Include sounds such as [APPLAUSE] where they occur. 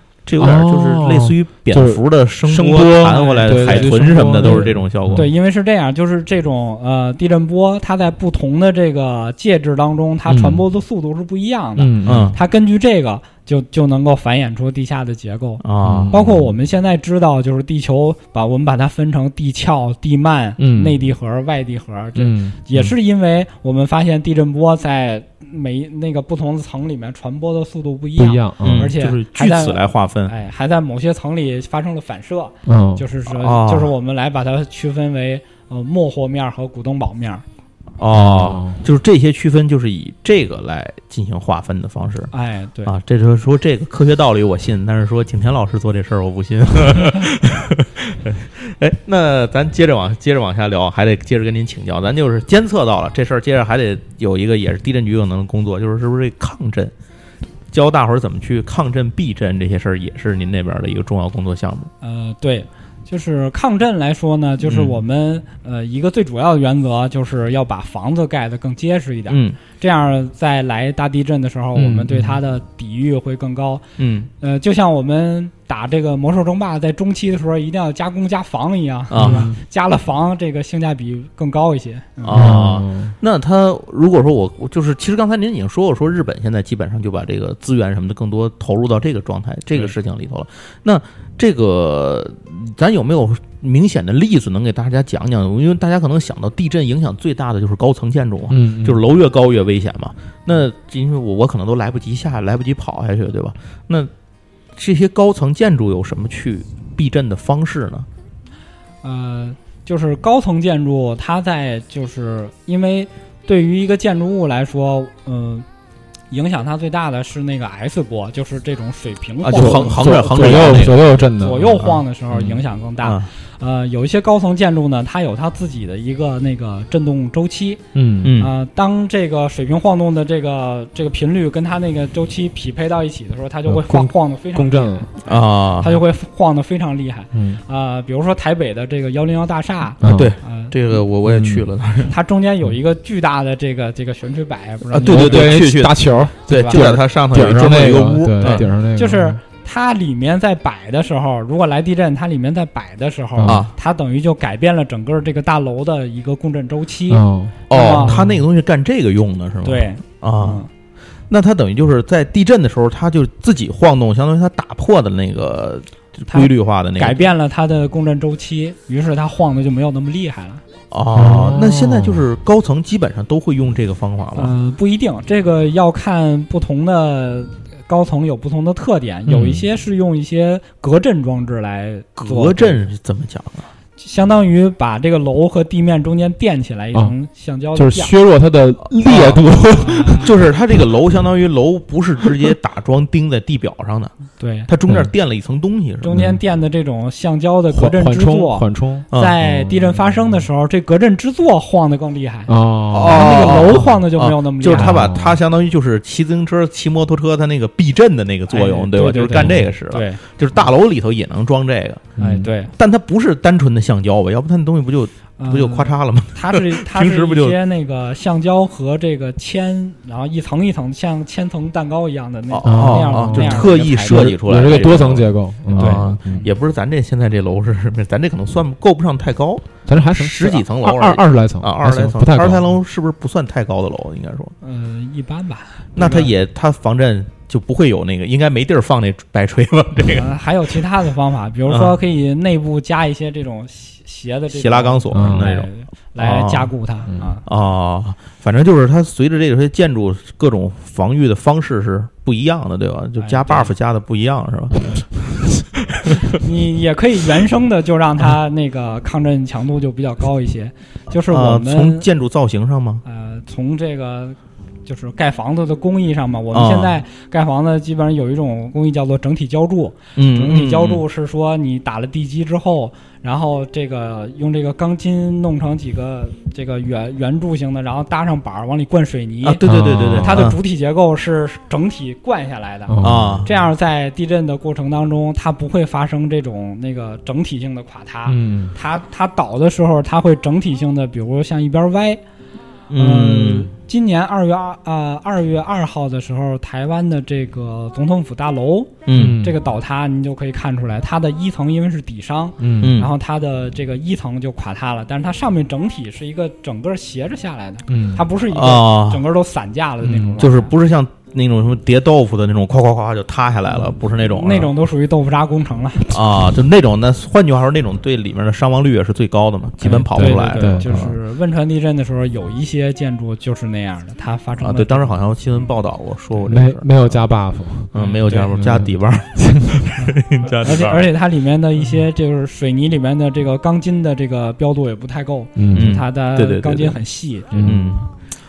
这有点就是类似于蝙蝠的哦声声波波弹回来对的海豚什么的，对都是这种效果。对，因为是这样，就是这种呃地震波，它在不同的这个介质当中，它嗯传播的速度是不一样的。嗯嗯它根据这个就就能够繁衍出地下的结构。啊嗯，包括我们现在知道，就是地球把我们把它分成地壳、地幔、嗯内地核、外地核，这、嗯也是因为我们发现地震波在每那个不同的层里面传播的速度不一不样，一样嗯而且就是还据在此来划分。哎，还在某些层里发生了反射，嗯就是说，哦就是我们来把它区分为呃莫霍面儿和古登堡面儿。哦，就是这些区分就是以这个来进行划分的方式。哎，对，啊，这就是说这个科学道理我信，但是说景甜老师做这事儿我不信。 [LAUGHS] 哎，那咱接着往接着往下聊，还得接着跟您请教。咱就是监测到了这事儿，接着还得有一个也是地震局有能的工作，就是是不是这抗震，教大伙儿怎么去抗震、避震这些事儿，也是您那边儿的一个重要工作项目。呃，对，就是抗震来说呢，就是嗯我们、呃一个最主要的原则，就是要把房子盖得更结实一点，嗯这样在来大地震的时候，嗯我们对它的抵御会更高。嗯呃，就像我们打这个魔兽争霸在中期的时候，一定要加工加防一样，啊对吧？加了防，这个性价比更高一些。嗯啊，那他如果说我我就是，其实刚才您已经说过，说日本现在基本上就把这个资源什么的更多投入到这个状态、这个事情里头了。那这个咱有没有明显的例子能给大家讲讲？因为大家可能想到地震影响最大的就是高层建筑嘛，嗯就是楼越高越危险嘛。那因为我我可能都来不及下，来不及跑下去，对吧？那这些高层建筑有什么去避震的方式呢？呃，就是高层建筑，它在就是因为对于一个建筑物来说，嗯、影响它最大的是那个 S 波，就是这种水平啊晃就横横着横着左摇那右个左右震的左右晃的时候嗯影响更大。啊，呃，有一些高层建筑呢，它有它自己的一个那个震动周期。嗯嗯啊，当这个水平晃动的这个这个频率跟它那个周期匹配到一起的时候，它就会呃共晃晃的非常共振了啊，它就会晃的非常厉害。嗯啊、比如说台北的这个幺零幺大厦，啊对啊。这个我我也去了。它中间有一个巨大的这个这个悬垂摆，不知道啊你对对对去去打球对，吧就在它上头有顶这上么那一个屋，对嗯顶上那个就是它里面在摆的时候，如果来地震，它里面在摆的时候啊，它等于就改变了整个这个大楼的一个共振周期。哦，哦啊，他那个东西干这个用的是吗？对，啊，嗯，那它等于就是在地震的时候，它就自己晃动，相当于它打破的那个它规律化的那个改变了它的共振周期，于是它晃的就没有那么厉害了。哦嗯哦，那现在就是高层基本上都会用这个方法吗？嗯，不一定，这个要看不同的高层有不同的特点，嗯有一些是用一些隔震装置来做隔，震是怎么讲啊？ [LAUGHS] 相当于把这个楼和地面中间垫起来一啊层橡胶就的是架。削弱它的啊烈度。就是它这个楼，相当于楼不是直接打桩钉在地表上的，对，它中嗯间垫了一层东西，是吧？中间垫的这种橡胶的隔缓震缓支冲，座，缓冲嗯在地震发生的时候，这隔震支座晃得更厉害，哦，啊那个楼晃的就没有那么厉啊哦就害。是它把它相当于就是骑自行车、骑摩托车，它那个避震的那个作用，哎对吧？对对就是干这个使的，对，就是大楼里头也能装这个，哎嗯，对，但它不是单纯的橡胶吧？要不它那东西不就不就嗯咔嚓了吗？它是 [LAUGHS] 它平是时不就一些那个橡胶和这个铅，然后一层一层像千层蛋糕一样的那哦那哦样的哦，那就是样的特意材料设计出来有的这这个多层种结构，嗯对嗯也不是咱这现在这楼是，咱这可能算够不上太高咱这还行十几层楼二二二十来层啊，还二十来行层，不太二十高来层是不是不算太高的楼？应该说，呃，一般吧。那它也它防震就不会有那个，应该没地儿放那白锤吧？这个呃，还有其他的方法，比如说可以内部加一些这种斜斜的这种斜拉钢索什么的那哎种。来哦加固它啊。哦，反正就是它随着这些建筑各种防御的方式是不一样的，对吧？就加哎对 buff 加的不一样是吧？你也可以原生的就让它那个抗震强度就比较高 [LAUGHS] 一些，就是我啊，从们建筑造型上吗？呃从这个。就是盖房子的工艺上嘛，我们啊现在盖房子基本上有一种工艺叫做整体浇筑，嗯整体浇筑是说你打了地基之后，然后这个用这个钢筋弄成几个这个圆圆柱形的，然后搭上板儿往里灌水泥，啊，对对对对对，啊嗯它的主体结构是整体灌下来的。哦啊，这样在地震的过程当中，它不会发生这种那个整体性的垮塌。嗯，它它倒的时候，它会整体性的，比如向一边歪。呃嗯，今年二月二呃二月二号的时候，台湾的这个总统府大楼嗯这个倒塌，你就可以看出来，它的一层因为是底商，嗯嗯，然后它的这个一层就垮塌了，但是它上面整体是一个整个斜着下来的，嗯，它不是一个啊，整个都散架了的那种嗯状态，就是不是像那种什么叠豆腐的那种，咵咵咵就塌下来了，不嗯是那种那种都属于豆腐渣工程了，啊，就那种。那换句话说，那种对里面的伤亡率也是最高的嘛，基本跑不对出来嗯对的。对对就是汶川地震的时候，有一些建筑就是那样的，它发生啊，了对，当时好像新闻报道过，说过这个没事儿，没有加 buff，嗯，没有加入对加底板儿， [LAUGHS] 加底而且板而儿，且它里面的一些就是水泥里面的这个钢筋的这个标度也不太够，嗯嗯它对对对的对钢筋很细，嗯。